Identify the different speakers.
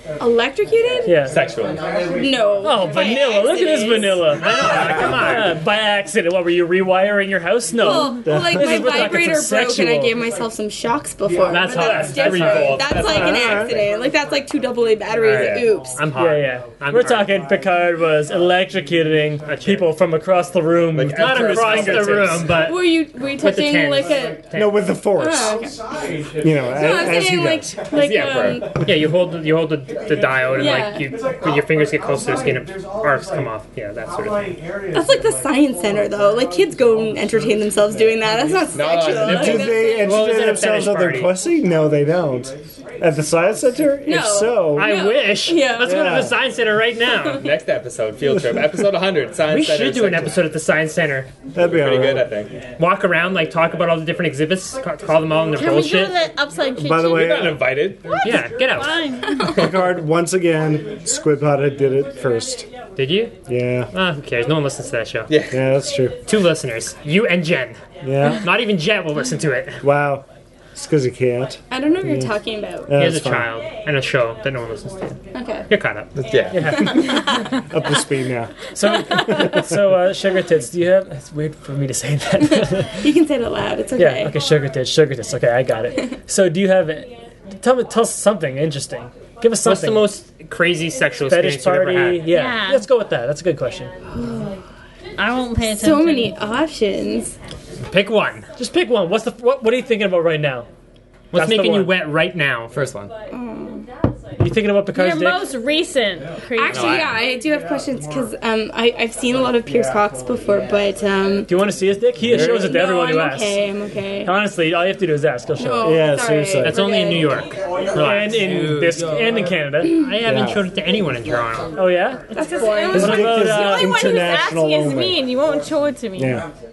Speaker 1: electrocuted?
Speaker 2: Yeah.
Speaker 3: Sexually.
Speaker 1: No.
Speaker 2: Oh,
Speaker 1: By
Speaker 2: vanilla! Look at this
Speaker 1: accident.
Speaker 2: vanilla. come on. by accident. What were you rewiring your house? No.
Speaker 1: Well, well, like
Speaker 2: This
Speaker 1: my
Speaker 2: is what, like, it's
Speaker 1: vibrator broke and I
Speaker 2: sexual.
Speaker 1: gave myself some shocks before.
Speaker 4: that's
Speaker 1: but
Speaker 4: hot.
Speaker 1: That's
Speaker 4: That's
Speaker 1: different.
Speaker 4: revolt.
Speaker 1: That's, like an
Speaker 5: hot.
Speaker 1: accident. Like that's like two AA batteries.
Speaker 3: Alright.
Speaker 1: Oops.
Speaker 4: I'm hot.
Speaker 2: Yeah, yeah.
Speaker 4: I'm
Speaker 2: We're
Speaker 4: hard.
Speaker 2: talking Picard was electrocuting people from across the room. with
Speaker 4: Not
Speaker 3: Not
Speaker 2: his
Speaker 4: across the
Speaker 2: fingertips.
Speaker 4: room, but
Speaker 1: Were you were you
Speaker 4: the
Speaker 1: touching
Speaker 4: tens.
Speaker 1: like a?
Speaker 5: No, with the force.
Speaker 3: Ah,
Speaker 1: Oh, okay.
Speaker 5: You know,
Speaker 1: No, I'm
Speaker 5: as
Speaker 1: saying
Speaker 5: you guys.
Speaker 1: like like
Speaker 3: Yeah,
Speaker 1: um,
Speaker 3: bro.
Speaker 4: yeah, you hold the, you hold the, the diode
Speaker 1: Yeah.
Speaker 4: and like you, your fingers get close to the skin, and arcs come off. Yeah, that sort of thing.
Speaker 1: That's like the science center, though. Like kids go and entertain themselves doing that. That's not
Speaker 3: No,
Speaker 1: sexual.
Speaker 3: no,
Speaker 1: Like,
Speaker 5: Do
Speaker 1: that's-
Speaker 5: they
Speaker 4: Well, is
Speaker 5: entertain
Speaker 4: it a
Speaker 5: themselves
Speaker 4: fetish
Speaker 5: on their
Speaker 4: party?
Speaker 5: pussy? No, they don't. At the science center?
Speaker 1: No.
Speaker 5: If so,
Speaker 4: I
Speaker 1: No.
Speaker 4: wish.
Speaker 1: Yeah.
Speaker 4: Let's go to
Speaker 5: Yeah.
Speaker 4: the Science Center right now.
Speaker 3: Next episode, field trip, episode 100. Science
Speaker 4: we should
Speaker 3: Center
Speaker 4: do an
Speaker 3: Center.
Speaker 4: episode at the Science Center.
Speaker 5: that'd be
Speaker 3: Pretty
Speaker 5: all
Speaker 3: good, I
Speaker 5: right.
Speaker 3: think.
Speaker 4: Walk around, like talk about all the different exhibits, ca- call them all and their
Speaker 6: Can we go to
Speaker 4: bullshit.
Speaker 6: the upside kitchen?
Speaker 5: By the way,
Speaker 3: Not invited.
Speaker 4: Yeah, get out.
Speaker 6: Fine.
Speaker 5: Picard once again, Squidpot did it first.
Speaker 4: Did you?
Speaker 5: Yeah,
Speaker 4: Uh, who cares? No one listens to that show.
Speaker 3: Yeah.
Speaker 5: yeah, that's true.
Speaker 4: Two listeners, you and Jen.
Speaker 5: Yeah,
Speaker 4: Not even Jen will listen to it.
Speaker 5: wow. It's because he can't.
Speaker 1: I don't know what you're talking about.
Speaker 5: Yeah,
Speaker 4: He has a
Speaker 5: it's fine.
Speaker 4: child and a show that no one listens to.
Speaker 1: Okay.
Speaker 4: You're caught up.
Speaker 3: Yeah.
Speaker 5: Up to speed now.
Speaker 2: So, so uh, sugar tits. Do you have? It's weird for me to say that.
Speaker 1: You can say it out loud. It's okay.
Speaker 2: yeah. Okay. Sugar tits. Sugar tits. Okay, I got it. So, do you have? Tell me. Tell us something interesting. Give us something.
Speaker 4: What's the most crazy sexual
Speaker 2: fetish
Speaker 4: experience you've
Speaker 2: party?
Speaker 4: ever had?
Speaker 2: Yeah.
Speaker 6: Yeah.
Speaker 2: Let's go with that. That's a good question.
Speaker 6: I won't pay attention.
Speaker 1: So many options.
Speaker 4: Pick one.
Speaker 2: Just pick one. What's the? What, what are you thinking about right now?
Speaker 4: What's
Speaker 2: That's the
Speaker 4: making you
Speaker 2: one.
Speaker 4: wet right now?
Speaker 3: First one.
Speaker 2: You thinking about Picard's
Speaker 6: Your
Speaker 2: dick?
Speaker 6: most recent. creep.
Speaker 1: Actually, yeah, I do have questions because um, I- I've seen a lot of Pierce Cox before, but um,
Speaker 2: do you want to see his dick? He shows it to everyone
Speaker 1: no,
Speaker 2: who
Speaker 1: I'm
Speaker 2: asks.
Speaker 1: okay. I'm okay.
Speaker 2: Honestly, all you have to do is ask. He'll show
Speaker 1: Oh,
Speaker 5: Yeah,
Speaker 1: sorry.
Speaker 5: seriously.
Speaker 4: That's
Speaker 1: We're
Speaker 4: only in
Speaker 1: good.
Speaker 4: New York.
Speaker 2: it.
Speaker 4: Relax.
Speaker 2: And in this, and in Canada.
Speaker 4: I haven't
Speaker 5: Yeah.
Speaker 4: showed it to anyone in Toronto.
Speaker 2: Oh yeah.
Speaker 1: That's just boring.
Speaker 2: What about
Speaker 6: The
Speaker 2: uh,
Speaker 6: only one who's
Speaker 5: International
Speaker 6: asking is
Speaker 5: only.
Speaker 6: me, and you won't show it to me.
Speaker 5: Yeah.